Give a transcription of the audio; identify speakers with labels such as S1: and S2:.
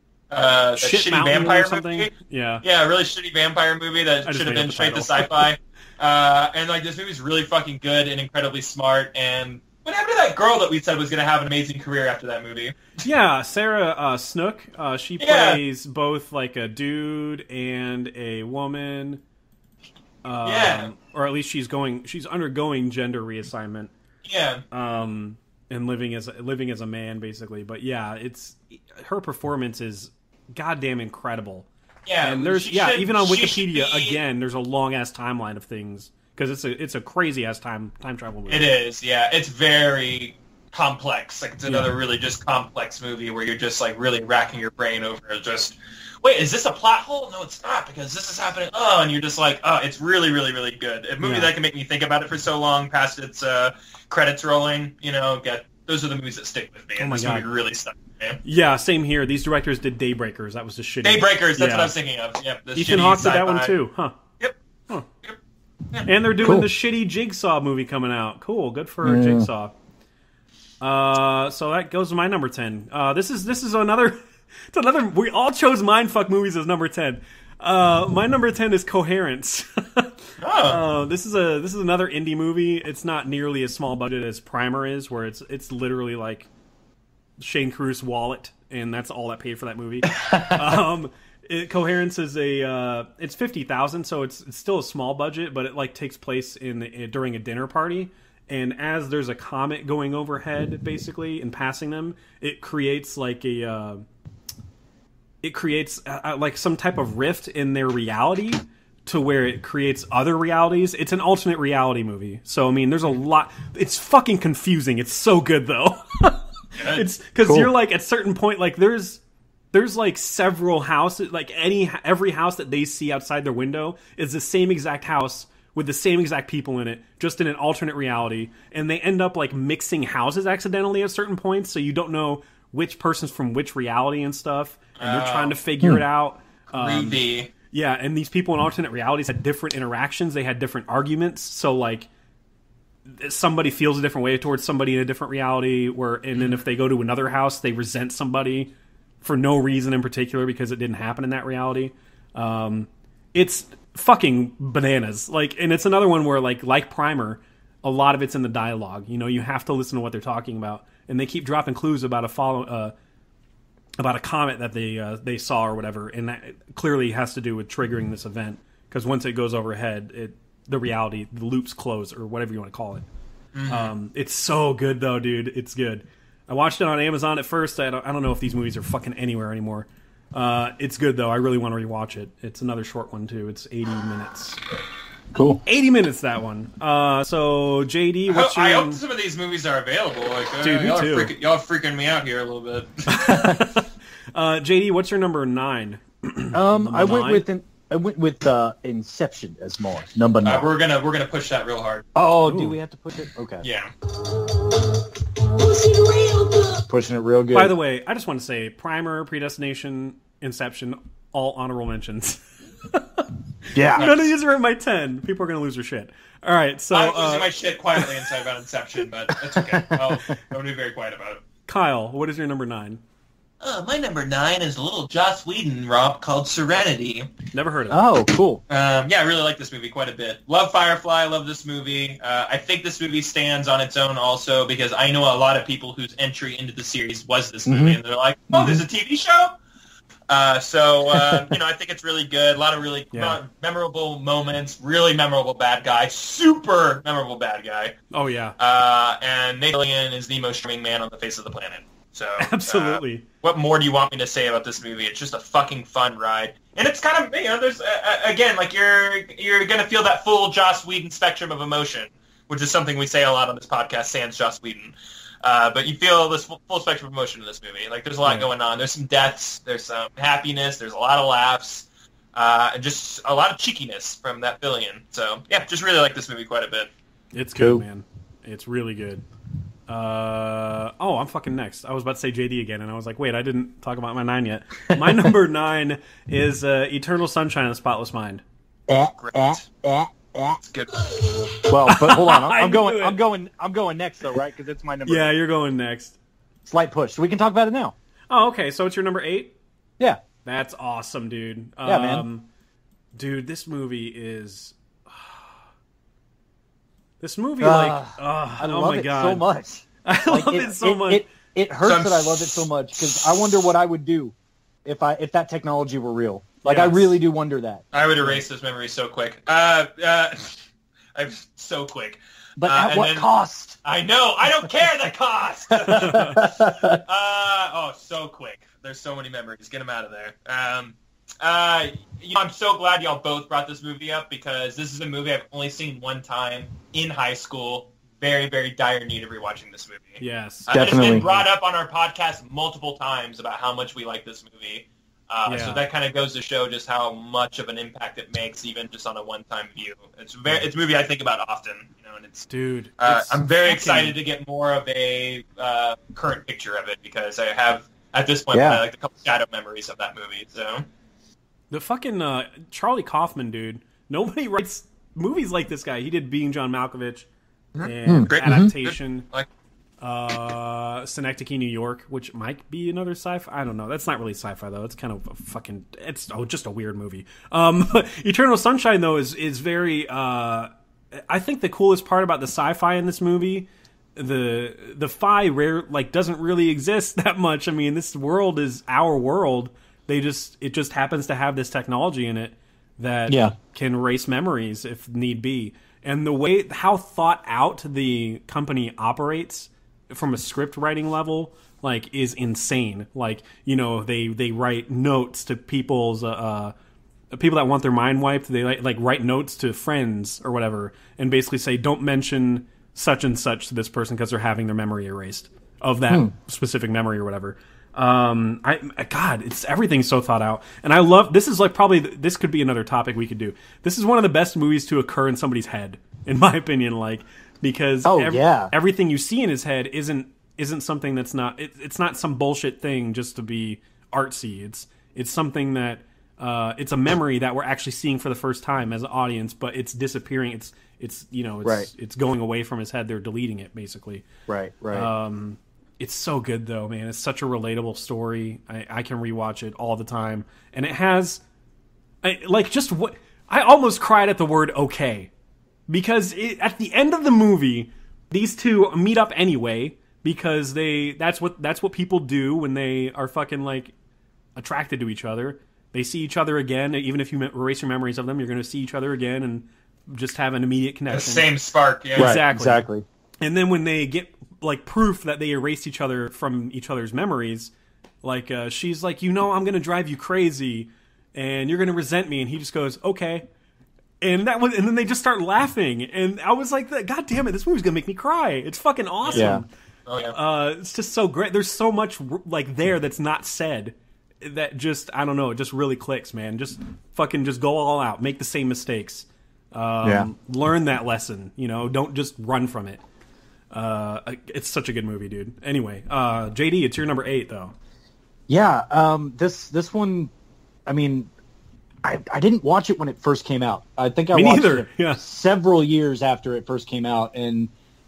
S1: uh,
S2: Shit
S1: shitty
S2: Mountain
S1: vampire
S2: or something.
S1: movie.
S2: Yeah.
S1: Yeah, a really shitty vampire movie that should have been straight to sci-fi. uh, and like this movie's really fucking good and incredibly smart. And what happened to that girl that we said was going to have an amazing career after that movie?
S2: Yeah, Sarah uh, Snook. Uh, she
S1: Yeah.
S2: plays both like a dude and a woman. Um,
S1: Yeah.
S2: Or at least she's going. She's undergoing gender reassignment.
S1: Yeah,
S2: Um, and living as living as a man, basically. But yeah, it's her performance is goddamn incredible.
S1: yeah.
S2: and there's yeah,
S1: should-
S2: even on Wikipedia
S1: be-
S2: again, there's a long ass timeline of things because it's a it's a crazy ass time time travel movie.
S1: It is, yeah. It's very complex. Like it's another
S2: Yeah.
S1: really just complex movie where you're just like really racking your brain over just wait, is this a plot hole? No, it's not because this is happening. Oh, and you're just like, oh, it's really, really, really good. A movie
S2: Yeah.
S1: that can make me think about it for so long past its uh, credits rolling. You know, get those are the movies that stick with me.
S2: Oh my
S1: this
S2: God.
S1: movie really stuck with me.
S2: Yeah, same here. These directors did Daybreakers. That was the shitty.
S1: Daybreakers, that's
S2: Yeah.
S1: what I was thinking of. Yep.
S2: Ethan Hawke did that one too, huh?
S1: Yep.
S2: Huh.
S1: Yep.
S2: And they're doing
S3: Cool.
S2: the shitty Jigsaw movie coming out. Cool, good for
S3: Yeah.
S2: Jigsaw. Uh, so that goes to my number ten. Uh, this is this is another. It's another. We all chose mindfuck movies as number ten. Uh, my number ten is Coherence.
S1: Oh.
S2: Uh, this is a this is another indie movie. It's not nearly as small budget as Primer is, where it's it's literally like Shane Carruth's wallet, and that's all that paid for that movie. um, it, Coherence is a uh, it's fifty thousand, so it's it's still a small budget, but it like takes place in, in during a dinner party. And as there's a comet going overhead, basically, and passing them, it creates like a uh, it creates uh, uh, like some type of rift in their reality to where it creates other realities. It's an alternate reality movie. So I mean, there's a lot. It's fucking confusing. It's so good though. it's because
S3: Cool.
S2: you're like at certain point like there's there's like several houses like any every house that they see outside their window is the same exact house with the same exact people in it just in an alternate reality and they end up like mixing houses accidentally at certain points so you don't know which person's from which reality and stuff and they're
S1: Oh.
S2: trying to figure it out um,
S1: Creepy.
S2: yeah, and these people in alternate realities had different interactions. They had different arguments. So like somebody feels a different way towards somebody in a different reality where and then if they go to another house they resent somebody for no reason in particular because it didn't happen in that reality. Um, it's fucking bananas. Like and it's another one where like like Primer, a lot of it's in the dialogue. You know, you have to listen to what they're talking about and they keep dropping clues about a follow uh about a comet that they uh, they saw or whatever, and that clearly has to do with triggering this event because once it goes overhead, it the reality the loops close or whatever you want to call it. Um, it's so good though, dude. It's good. I watched it on Amazon at first. I don't, I don't know if these movies are fucking anywhere anymore. Uh, it's good though. I really want to rewatch it. It's another short one too. It's 80 minutes.
S3: Cool.
S2: 80 minutes that one. Uh, so JD, what's your
S1: I hope some of these movies are available. Like, uh,
S2: Dude, me
S1: y'all,
S2: too.
S1: Are freaking, y'all are freaking me out here a little bit.
S2: uh, JD? What's your number nine?
S3: Um, I went
S2: nine?
S3: with an, I went with uh, Inception as my number nine.
S1: Uh, we're gonna we're gonna push that real hard.
S3: oh,
S2: Ooh.
S3: do we have to push it? Okay.
S1: Yeah.
S3: Pushing it real good.
S2: By the way, I just want to say Primer, Predestination, Inception, all honorable mentions.
S3: yeah.
S2: None of these are in my 10. People are going to lose their shit. All right, so
S1: I'm
S2: uh,
S1: losing my shit quietly inside about Inception, but that's okay. I'll, I'm gonna be very quiet about it.
S2: Kyle, what is your number nine?
S1: Uh, my number nine is a little Joss Whedon romp called Serenity.
S2: Never heard of it.
S3: Oh, cool.
S1: Um, yeah, I really like this movie quite a bit. Love Firefly, love this movie. Uh, I think this movie stands on its own also because I know a lot of people whose entry into the series was this movie,
S3: Mhm.
S1: and they're like, "Oh, there's a TV show." Uh, so uh, you know, I think it's really good. A lot of really
S2: Yeah.
S1: memorable moments. Really memorable bad guy. Super memorable bad guy.
S2: Oh yeah,
S1: Uh, and Nate Fillion is the most charming man on the face of the planet. So uh,
S2: absolutely.
S1: what more do you want me to say about this movie? It's just a fucking fun ride, and it's kind of you know there's uh, uh, again like you're you're gonna feel that full Joss Whedon spectrum of emotion, which is something we say a lot on this podcast. Sans Joss Whedon, uh, but you feel this full, full spectrum of emotion in this movie. Like there's a lot
S2: Yeah.
S1: going on. There's some deaths. There's some happiness. There's a lot of laughs. Uh, and just a lot of cheekiness from that Fillion. So yeah, just really like this movie quite a bit.
S2: It's good,
S3: Cool.
S2: man. It's really good. Uh oh, I'm fucking next. I was about to say JD again, and I was like, wait, I didn't talk about my nine yet. My number nine is uh, Eternal Sunshine of the Spotless Mind.
S3: Eh,
S1: Great. Good.
S3: Well, but hold on. I'm, I'm going.
S2: it.
S3: I'm going. I'm going next though, right? Because it's my number.
S2: Yeah, you're going next.
S3: Slight push. So we can talk about it now.
S2: Oh, okay. So it's your number eight.
S3: Yeah.
S2: That's awesome, dude.
S3: Yeah, man.
S2: um, Dude, this movie is. This movie, like,
S3: Ah,
S2: uh,
S3: I
S2: oh
S3: love
S2: my
S3: it
S2: god,
S3: so much.
S2: I
S3: Like,
S2: love it, so much.
S3: It, it hurts
S1: So
S3: that I love it so much because I wonder what I would do if I if that technology were real. Like I really do wonder that.
S1: I would erase this memory so quick. Uh, uh, I'm so quick.
S3: But
S1: Uh,
S3: at
S1: and
S3: what
S1: then-
S3: cost?
S1: I know. I don't care the cost. uh, oh, so quick. There's so many memories. Get them out of there. Um, uh, you know, I'm so glad y'all both brought this movie up because this is a movie I've only seen one time in high school. Very, very dire need of rewatching this movie.
S2: yes,
S1: Uh, It's
S3: Definitely.
S1: been brought up on our podcast multiple times about how much we like this movie. Uh,
S2: Yeah.
S1: So that kind of goes to show just how much of an impact it makes, even just on a one-time view. It's very, it's a movie I think about often, you know, and it's.
S2: dude.
S1: Uh,
S2: it's
S1: I'm very
S2: fucking-
S1: excited to get more of a uh, current picture of it because I have at this point
S3: Yeah.
S1: like a couple shadow memories of that movie. So
S2: The fucking uh, Charlie Kaufman, dude. Nobody writes movies like this guy. He did Being John Malkovich and
S1: Great.
S2: adaptation.
S1: Like-
S2: Uh, Synecdoche, New York, which might be another sci-fi. I don't know. That's not really sci-fi though. It's kind of a fucking. It's oh, just a weird movie. Um, Eternal Sunshine though is is very. Uh, I think the coolest part about the sci-fi in this movie, the the fi rare like doesn't really exist that much. I mean, this world is our world. They just it just happens to have this technology in it that
S3: Yeah.
S2: can erase memories if need be. And the way how thought out the company operates from a script writing level like is insane. Like, you know, they they write notes to people's uh, uh people that want their mind wiped, they like, like write notes to friends or whatever and basically say don't mention such and such to this person because they're having their memory erased of that specific memory or whatever. Um, I God, it's everything's so thought out, and I love. This is like probably this could be another topic we could do. This is one of the best movies to occur in somebody's head, in my opinion. Like because
S3: Oh, yeah.
S2: everything you see in his head isn't isn't something that's not. It, it's not some bullshit thing just to be artsy. It's it's something that uh, it's a memory that we're actually seeing for the first time as an audience, but it's disappearing. It's it's you know it's
S3: Right.
S2: it's going away from his head. They're deleting it basically.
S3: Right, right.
S2: Um, it's so good though, man. It's such a relatable story. I, I can rewatch it all the time, and it has, I, like, just what I almost cried at the word "okay," because it, at the end of the movie, these two meet up anyway because they that's what that's what people do when they are fucking like attracted to each other. They see each other again, even if you erase your memories of them, you're going to see each other again and just have an immediate connection.
S1: the same spark. Yeah.
S3: right,
S2: exactly.
S3: exactly.
S2: And then when they get like proof that they erased each other from each other's memories, like uh, she's like, you know, I'm gonna drive you crazy, and you're gonna resent me, and he just goes, okay. And that was, and then they just start laughing, and I was like, God damn it, this movie's gonna make me cry. It's fucking awesome.
S3: Yeah.
S1: Oh yeah.
S2: Uh, it's just so great. There's so much like there that's not said that just I don't know. It just really clicks, man. Just fucking just go all out. Make the same mistakes. Um,
S3: Yeah.
S2: Learn that lesson. You know, don't just run from it. Uh, it's such a good movie, dude. Anyway, uh, JD, it's your number eight though.
S3: Yeah, um, this this one, I mean, I, I didn't watch it when it first came out. I think I
S2: Me
S3: watched
S2: neither,
S3: it
S2: yeah.
S3: several years after it first came out, and